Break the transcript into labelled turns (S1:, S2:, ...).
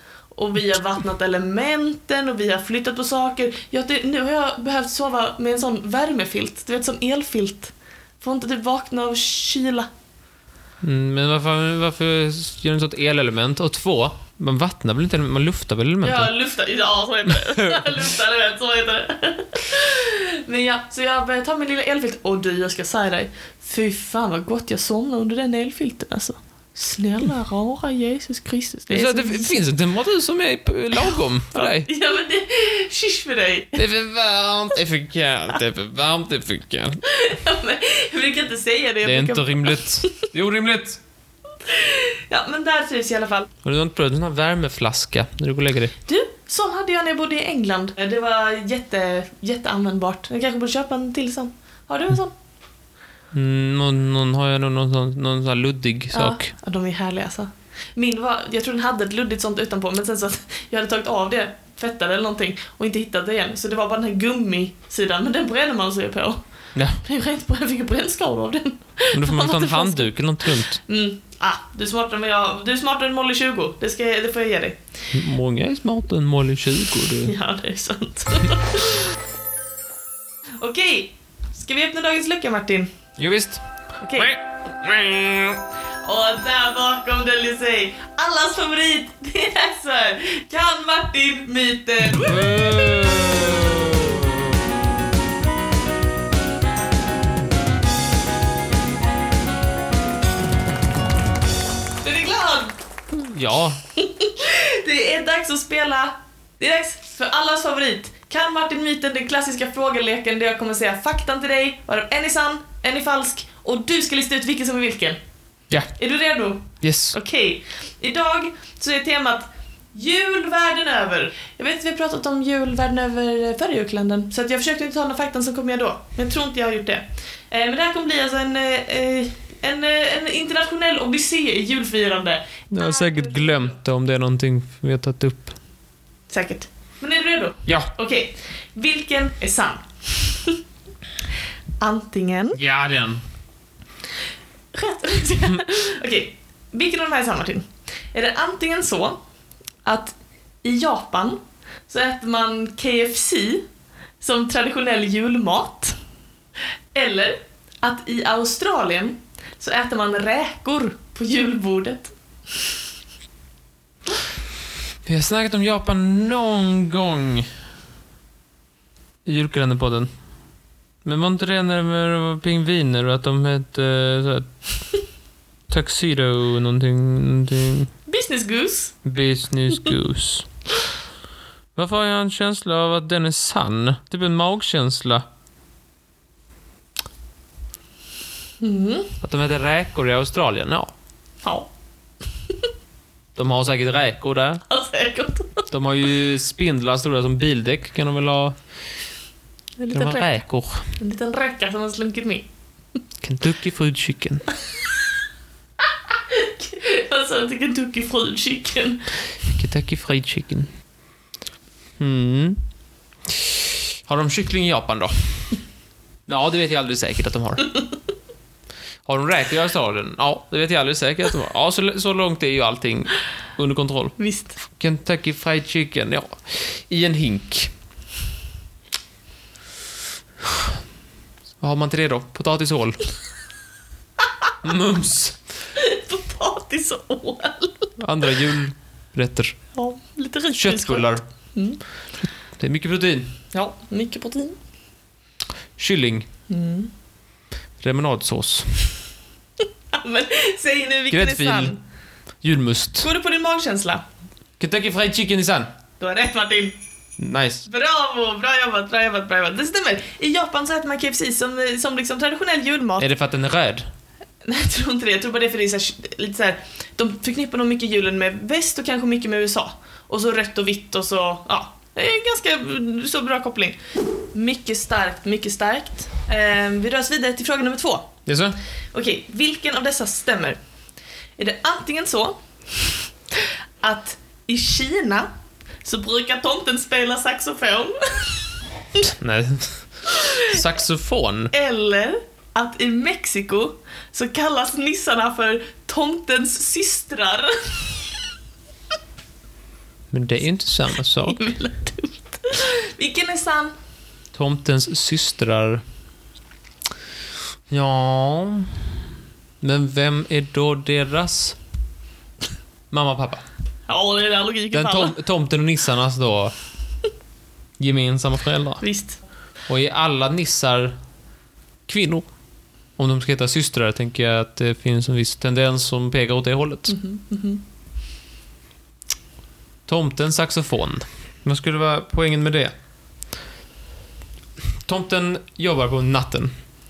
S1: Och vi har vattnat elementen och vi har flyttat på saker. Jag, det, nu har jag behövt sova med en sån värmefilt, du vet som elfilt. Får inte typ vakna av kyla.
S2: Mm, men varför, varför gör ni sånt elelement? Och två, man vattnar väl inte, man luftar väl elementen?
S1: Jag luftar, ja så heter det. luftar element, så heter det. Men ja, så jag börjar ta min lilla elfilt. Och du, jag ska säga dig. Fy fan vad gott jag somnade under den elfilten alltså. Snälla rara Jesus Kristus.
S2: Det, så att det f- finns en temperatur som är p- lagom för dig.
S1: Ja men det, shish med dig.
S2: Det är för varmt, det är för kallt, det är för varmt, det är för kallt.
S1: Ja, men Jag brukar inte säga det. Jag
S2: Det är
S1: brukar...
S2: inte rimligt. Det är orimligt.
S1: Ja men där trivs jag i alla fall.
S2: Har du inte provat en sån här värmeflaska när du går och lägger dig?
S1: Du, sån hade jag när jag bodde i England. Det var jätte, jätteanvändbart. Jag kanske borde köpa en till sån. Har du en sån?
S2: Mm, någon, någon har jag nog någon sån, någon sån här luddig sak.
S1: Ja, ja, de är härliga alltså. Min var, jag tror den hade ett luddigt sånt utanpå men sen så att jag hade tagit av det, tvättade eller någonting och inte hittat det igen. Så det var bara den här gummisidan, men den bränner man sig på.
S2: Ja.
S1: Jag vet inte, jag fick ju brännskador av den.
S2: Men då får man ta en
S1: Det fanns-
S2: handduk eller något runt.
S1: Mm. Ah, du är smartare än vad jag, du är smartare än Molly 20. Det, ska, jag- det får jag ge dig.
S2: Många är smartare än Molly 20. Du.
S1: Ja, det är sant. Okej, ska vi öppna dagens lucka Martin?
S2: Jo, visst.
S1: Okej. Och där bakom Delisey, allas favorit, det är alltså dags för Kan Martin myten? Woo! Är du glad?
S2: Ja,
S1: Det är dags att spela, det är dags för allas favorit Kan Martin myten, den klassiska frågeleken där jag kommer säga faktan till dig, varav en är sann, en är falsk och du ska lista ut vilken som är vilken.
S2: ja,
S1: Är du redo?
S2: yes.
S1: Okej, idag så är temat jul världen över. Jag vet att vi har pratat om jul världen över eh, förra julkalendern, så att jag försökte inte ta några fakta som kom jag då. Men jag tror inte jag har gjort det. Eh, men det här kommer bli alltså en, eh, eh, en, eh, en internationell odyssé i julfirande.
S2: Jag har säkert glömt det om det är någonting vi har tagit upp.
S1: Säkert. Men är du redo?
S2: Ja.
S1: Okej, vilken är sann? Antingen...
S2: Ja, den.
S1: Rätt. Okej, vilken av de här är sann Martin? Är det antingen så att i Japan så äter man KFC som traditionell julmat. Eller att i Australien så äter man räkor på julbordet.
S2: Vi har snackat om Japan någon gång i julkalenderpodden. Men var inte det när det var pingviner och att de hette eh, så här, Tuxedo någonting, någonting.
S1: Business goose.
S2: Business Goose. Varför har jag en känsla av att den är sann? Typ en magkänsla.
S1: Mm.
S2: Att de heter räkor i Australien, ja.
S1: Ja,
S2: De har säkert räkor där.
S1: säkert.
S2: De har ju spindlar stora som bildäck. Kan de väl ha?
S1: En
S2: Kan de
S1: liten,
S2: ha
S1: rä-
S2: räkor?
S1: en liten räka som har slunkit med.
S2: Kentucky Fried Chicken.
S1: Alltså, Jag sa att det kan ducka fried chicken.
S2: Kentucky Fried Chicken. Mm. Har de kyckling i Japan då? Ja, det vet jag aldrig säkert att de har. Har de räkor i Australien? Ja, det vet jag aldrig säkert att de har. Ja, så, så långt är ju allting under kontroll.
S1: Visst.
S2: Kentucky Fried Chicken, ja. I en hink. Vad har man till det då? Potatishål? Mums!
S1: Potatis och ål.
S2: Andra julrätter.
S1: Ja, lite ris.
S2: Köttbullar.
S1: Mm.
S2: Det är mycket protein.
S1: Ja, mycket protein.
S2: Kylling.
S1: Mm.
S2: Remonadsås.
S1: Ja, men säg nu vilken
S2: Gräddfil.
S1: är sann.
S2: Julmust.
S1: Går du på din magkänsla?
S2: Kentucky Fried Chicken i sen.
S1: Du har rätt Martin.
S2: Nice.
S1: Bravo! Bra jobbat, bra jobbat, bra jobbat. Det stämmer. I Japan så äter man KFC som, som liksom traditionell julmat.
S2: Är det för att den är röd?
S1: Nej, jag tror inte det. Jag tror bara det är för det är så här, lite så här, de förknippar nog mycket julen med väst och kanske mycket med USA. Och så rött och vitt och så, ja. Det är en ganska mm, så bra koppling. Mycket starkt, mycket starkt. Eh, vi rör oss vidare till fråga nummer två.
S2: Jaså?
S1: Okej, vilken av dessa stämmer? Är det antingen så att i Kina så brukar tomten spela saxofon
S2: Nej. Saxofon.
S1: eller att i Mexiko så kallas nissarna för tomtens systrar.
S2: Men det är inte samma sak.
S1: Himla dumt. Vilken är sann?
S2: Tomtens systrar. Ja... Men vem är då deras mamma och pappa?
S1: Ja, det är där logiken
S2: Den
S1: faller.
S2: tom tomten och nissarnas då gemensamma föräldrar.
S1: Visst.
S2: Och är alla nissar kvinnor? Om de ska heta systrar tänker jag att det finns en viss tendens som pekar åt det hållet. Tomten saxofon. Vad skulle vara poängen med det? Tomten jobbar på natten.